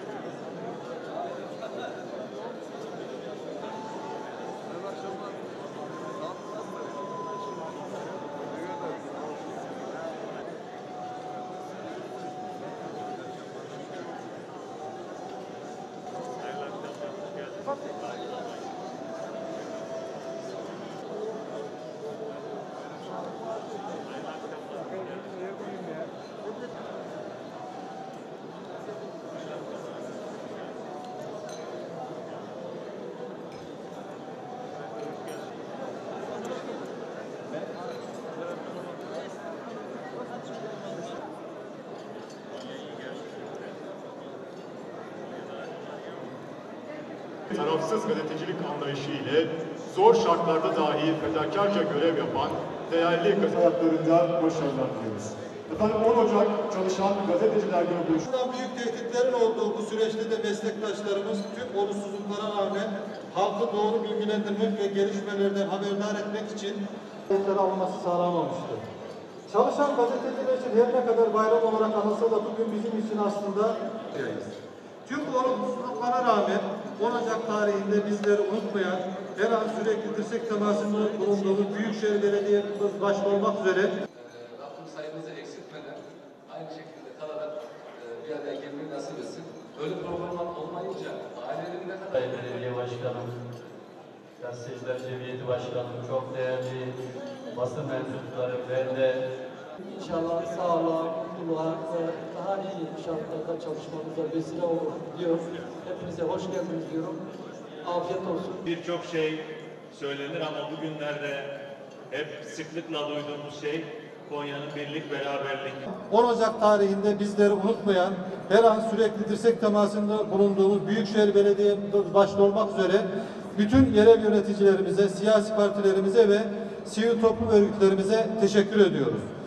Akşamlar. Tarafsız gazetecilik anlayışı ile zor şartlarda dahi fedakarca görev yapan değerli gazetecilerinde başarılar diliyoruz. Efendim 10 Ocak Çalışan Gazeteciler Günü Bundan büyük tehditlerin olduğu bu süreçte de meslektaşlarımız tüm olumsuzluklara rağmen halkı doğru bilgilendirmek ve gelişmelerden haberdar etmek için kayıtları alınması sağlanmamıştır. Çalışan gazeteciler için her ne kadar bayram olarak anılsa da bugün bizim için aslında Tüm bu olumsuzluklara rağmen 10 Ocak tarihinde bizleri unutmayan, her an sürekli dirsek temasında bulunduğumuz Büyükşehir Belediye'miz başta olmak üzere Rabbim sayımızı eksiltmeden aynı şekilde kalarak e, bir araya gelmeyi nasip etsin. Böyle programlar olmayınca ailelerin ne kadar Sayın Belediye Başkanım, Gazeteciler Cemiyeti Başkanım, çok değerli basın mensupları, ben de İnşallah sağlığa, mutluluğa ve daha iyi şartlarda çalışmamıza vesile olur diyor. Hepinize hoş geldiniz diyorum. Afiyet olsun. Birçok şey söylenir ama bugünlerde hep sıklıkla duyduğumuz şey Konya'nın birlik beraberlik. 10 Ocak tarihinde bizleri unutmayan, her an sürekli dirsek temasında bulunduğumuz Büyükşehir Belediye'miz başta olmak üzere bütün yerel yöneticilerimize, siyasi partilerimize ve sivil toplum örgütlerimize teşekkür ediyoruz.